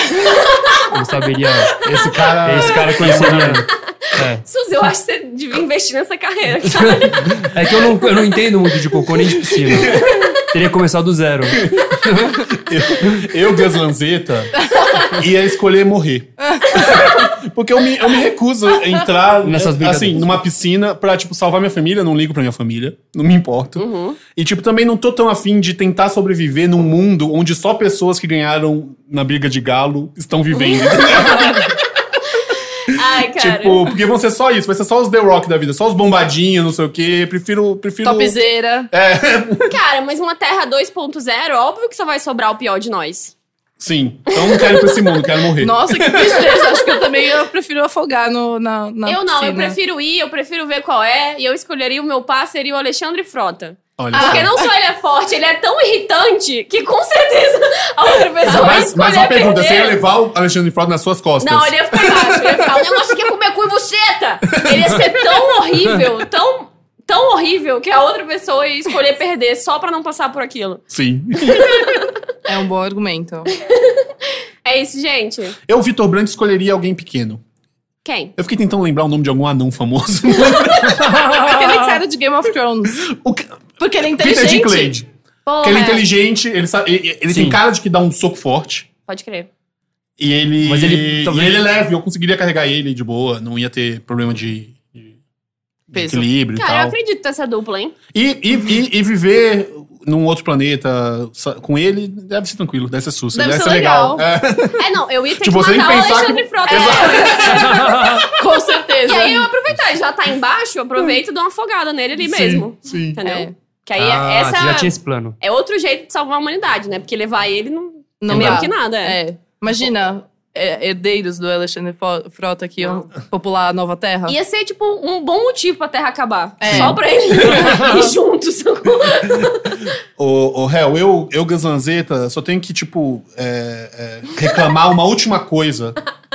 Ele saberia. Esse cara. Esse cara conheceria. É. só. Suzy, eu acho que você devia investir nessa carreira, cara. É que eu não, eu não entendo muito de cocô nem de piscina. Teria que começar do zero. Eu, Gus Lanzetta, ia escolher morrer. Porque eu me, eu me recuso a entrar Nessas eh, assim, brincadeiras. numa piscina pra, tipo, salvar minha família. Não ligo pra minha família. Não me importo. E, tipo, também não tô tão afim de tentar sobreviver num mundo onde só pessoas que ganharam na briga de galo estão vivendo. Ai, cara. tipo, porque vão ser só isso. Vai ser só os The Rock da vida. Só os bombadinhos, não sei o quê. Prefiro... prefiro Topzeira. Cara, mas uma Terra 2.0, óbvio que só vai sobrar o pior de nós. Sim. Então não quero ir pra esse mundo. Quero morrer. Nossa, que tristeza. acho que eu também eu prefiro afogar no, na, na eu não, eu piscina. prefiro ir, eu prefiro ver qual é, e eu escolheria o meu par, seria o Alexandre Frota. Olha Porque só. não só ele é forte, ele é tão irritante que com certeza a outra pessoa vai Ah, Mas, escolher mas uma pergunta. perder. Você ia levar o Alexandre Frota nas suas costas? Não, ele ia ficar embaixo. Ele ia ficar, o negócio que é comer cu e buceta. Ele ia ser tão horrível, tão, tão horrível, que a outra pessoa ia escolher perder só pra não passar por aquilo. Sim. É um bom argumento. É isso, gente. Eu, Vitor Brandt, escolheria alguém pequeno. Quem? Eu fiquei tentando lembrar o nome de algum anão famoso. Aquele cara de Game of Thrones. o que... Porque ele é Peter inteligente. Dinklage. Porra, Porque ele é inteligente, ele, sabe, ele, ele tem Sim. cara de que dá um soco forte. Pode crer. E ele. Mas ele- e talvez- ele é leve, eu conseguiria carregar ele de boa, não ia ter problema de. de Peso. equilíbrio Cara, eu e tal. acredito nessa dupla, hein? E, e, e- e viver num outro planeta sa- com ele deve ser tranquilo, deve ser susto. Deve Deve, ser ser legal. É. É, não, eu ia ter Tipo, que você tem matar que o pensar Alexandre que- Frota. Com certeza. E aí eu aproveitar, ele já tá embaixo, eu aproveito e dou uma afogada nele ali mesmo. Sim. sim. Entendeu? É. Que aí ah, essa você já tinha esse plano. é outro jeito de salvar a humanidade, né? Porque levar ele não, Não é melhor dá. que nada. É. É. Imagina, é, herdeiros do Alexandre Fo- Frota que iam popular a Nova Terra? Ia ser, tipo, um bom motivo pra Terra acabar. É. Só pra eles irem juntos. Ô, ô réu, eu, eu Gazanzeta, só tenho que, tipo, é, é, reclamar uma última coisa.